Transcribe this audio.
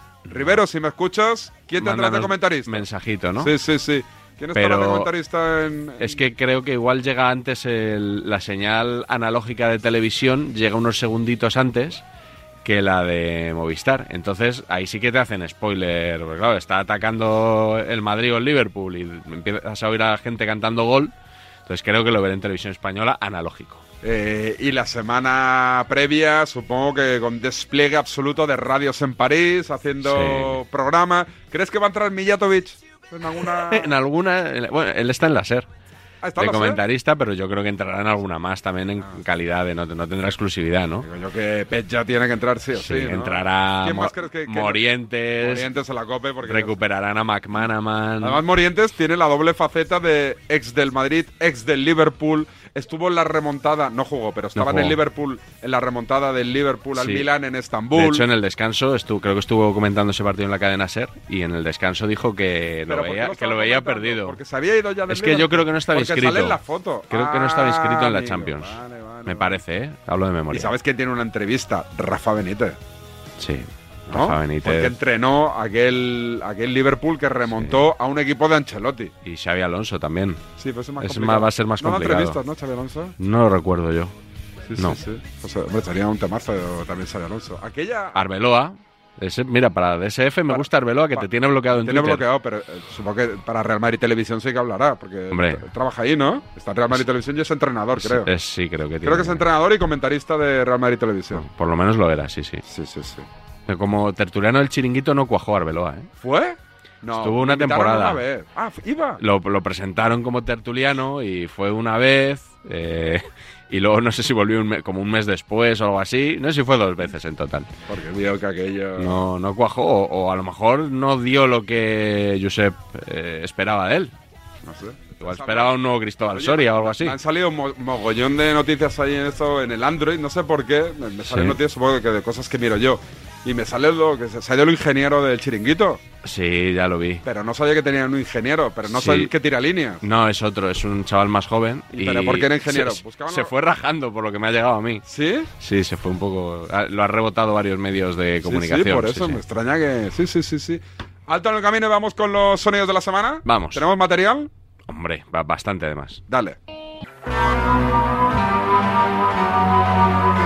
Rivero, si me escuchas, ¿quién tendrá de mándanos comentarista? Mensajito, ¿no? Sí, sí, sí. ¿Quién estará Pero- de comentarista en, en- Es que creo que igual llega antes el- la señal analógica de televisión, llega unos segunditos antes que la de Movistar. Entonces ahí sí que te hacen spoiler. porque, claro, está atacando el Madrid o el Liverpool y empiezas a oír a la gente cantando gol. Entonces creo que lo veré en televisión española analógico. Eh, y la semana previa, supongo que con despliegue absoluto de radios en París, haciendo programa. ¿Crees que va a entrar Mijatovic en alguna...? En alguna. en la- bueno, él está en la SER. Ah, está de la C. comentarista, pero yo creo que entrará en alguna más también en calidad, de no, no tendrá exclusividad, ¿no? Digo yo que Pet ya tiene que entrar sí o sí. Sí, ¿no? entrará ¿Quién Mo- más crees que- que- Morientes, Morientes a la COPE porque... recuperarán a McManaman. Además, Morientes tiene la doble faceta de ex del Madrid, ex del Liverpool. Estuvo en la remontada, no jugó, pero estaba en el jugó. Liverpool, en la remontada del Liverpool al Sí. Milan en Estambul. de hecho, en el descanso, estuvo, creo que estuvo comentando ese partido en la cadena SER, y en el descanso dijo que Pero lo ¿por qué veía, que estaba lo veía comentando? perdido. Porque se había ido ya del Es que yo Liverpool. creo que no estaba Porque inscrito. Sale en la foto. Creo que no estaba inscrito en Ah, la amigo, Champions. vale, vale, Me vale. parece, ¿eh? Hablo de ¿Y memoria. sabes quién tiene una entrevista? Rafa Benítez. Sí. ¿no? Rafa Porque Benítez entrenó aquel, aquel Liverpool que remontó a un equipo de Ancelotti. y Xavi Alonso también. Sí, pues es más Es complicado. más- va a ser más no da complicado. entrevistas, ¿no, Xavi Alonso? No lo recuerdo yo. Sí, sí, No. sí. O sea, hombre, estaría un temazo también Xavi Alonso. Aquella Ah, Arbeloa. ese- mira, para DSF me Para- gusta Arbeloa, que pa- te tiene bloqueado en tiene Twitter. bloqueado, pero eh, supongo que para Real Madrid Televisión sí que hablará, porque Hombre. tra- trabaja ahí, ¿no? Está en Real Madrid Televisión y es entrenador, creo. Es- sí, creo que tiene. creo que es entrenador y comentarista de Real Madrid Televisión. Por lo menos lo era, sí, Ah, sí. Sí, sí, sí. Como tertuliano del chiringuito no cuajó Arbeloa, ¿eh? ¿Fue? No. Estuvo una lo invitaron temporada. una vez. Ah, f- iba. Lo, lo presentaron como tertuliano y fue una vez. eh, y luego no sé si volvió un me- como un mes después o algo así. No sé si fue dos veces en total. Porque vio que aquello. No, no cuajó. O, o a lo mejor no dio lo que Josep eh, esperaba de él. No sé. Igual esperaba un nuevo Cristóbal Soria o algo así. Me han salido mo- mogollón de noticias ahí en esto, en el Android, no sé por qué. Me, me salen Sí. noticias, supongo que de cosas que miro yo. Y me sale lo que se salió el ingeniero del chiringuito. Sí, ya lo vi. Pero no sabía que tenían un ingeniero, pero no Sí. Mm. sabía que tira líneas. No, es otro, es un chaval más joven. ¿Y Y pero por qué era ingeniero? Se, Buscaban se algo- fue rajando por lo que me ha llegado a mí. ¿Sí? Sí, se fue un poco. ah, Lo ha rebotado varios medios de comunicación. Sí, sí, por sí, eso sí. me extraña que. Sí, sí, sí, sí. Alto en el camino y vamos con los sonidos de la semana. Vamos. ¿Tenemos material? Hombre, ba- bastante además. Dale.